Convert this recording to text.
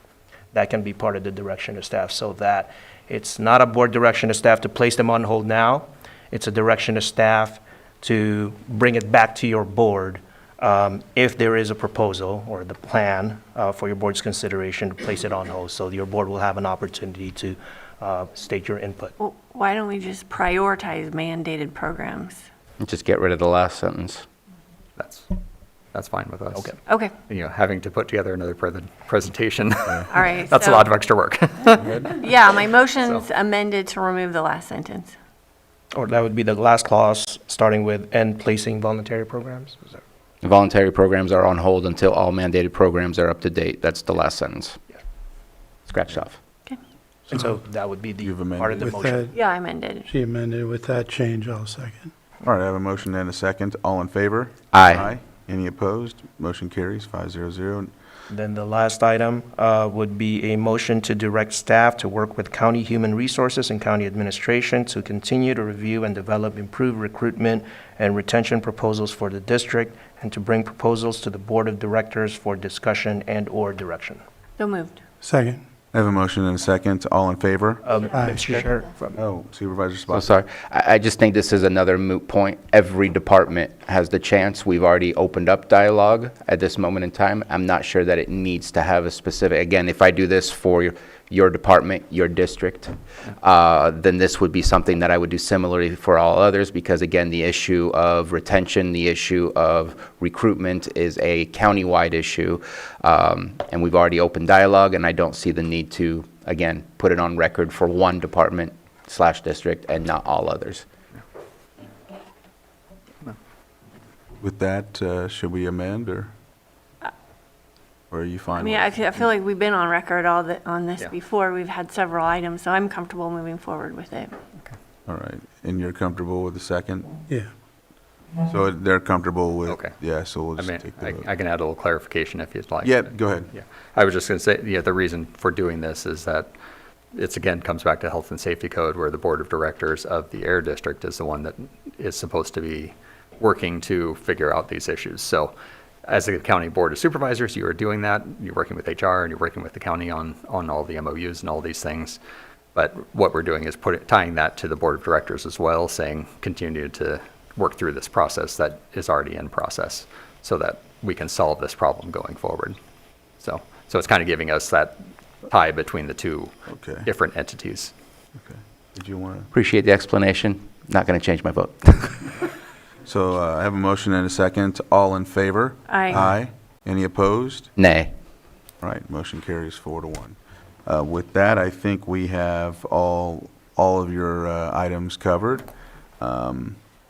That can be part of the direction of staff, so that it's not a board direction of staff to place them on hold now. It's a direction of staff to bring it back to your board um, if there is a proposal or the plan uh, for your board's consideration to place it on hold. So your board will have an opportunity to uh, state your input. Well, why don't we just prioritize mandated programs? Just get rid of the last sentence. That's, that's fine with us. Okay. Okay, You know, having to put together another pre- presentation, all right. that's a so- lot of extra work. Yeah, my motion's amended to remove the last sentence. Or that would be the last clause, starting with "and placing voluntary programs." Is that- Voluntary programs are on hold until all mandated programs are up to date. That's the last sentence. Yeah. Scratch it off. Okay. And so that would be the You've amended part of the Uh-huh. With motion. that, Yeah, I amended. she amended with that change, I'll second. All right, I have a motion and a second. All in favor? Aye. Any opposed? Motion carries five zero zero. Then the last item uh, would be a motion to direct staff to work with county human resources and county administration to continue to review and develop improved recruitment and retention proposals for the district, and to bring proposals to the board of directors for discussion and/or direction. So moved. Second, I have a motion and a second. All in favor? Um, Aye. Mr. Chair, from- Oh, Supervisor So Spot. sorry. I, I just think this is another moot point. Every department has the chance. We've already opened up dialogue at this moment in time. I'm not sure that it needs to have a specific, again, if I do this for your, your department, your district, uh, then this would be something that I would do similarly for all others because again, the issue of retention, the issue of recruitment is a countywide issue. Um, and we've already opened dialogue and I don't see the need to, again, put it on record for one department slash district and not all others. With that, uh, should we amend or? Or are you Uh, I fine? mean, with- I feel I feel like we've been on record all the, on this Yeah. before. We've had several items, so I'm comfortable moving forward with it. All right, and you're comfortable with the second? yeah. So they're comfortable with? Okay. Yeah, so we'll I just mean, take the I vote. I can add a little clarification if you'd like. Yeah, go ahead. Yeah, I was just going to say, yeah, the reason for doing this is that it's, again, comes back to Health and Safety Code, where the Board of Directors of the Air District is the one that is supposed to be working to figure out these issues. So as a county board of supervisors, you are doing that, you're working with HR, and you're working with the county on, on all the MOUs and all these things. But what we're doing is putting, tying that to the Board of Directors as well, saying, continue to work through this process that is already in process, so that we can solve this problem going forward. So, so it's kind of giving us that tie between the two Okay. different entities. Okay. Did you want to? Appreciate the explanation. Not going to change my vote. So uh, I have a motion and a second. All in favor? Aye. Aye. Any opposed? Nay. All right, motion carries four to one. Uh, With that, I think we have all, all of your uh, items covered. Um,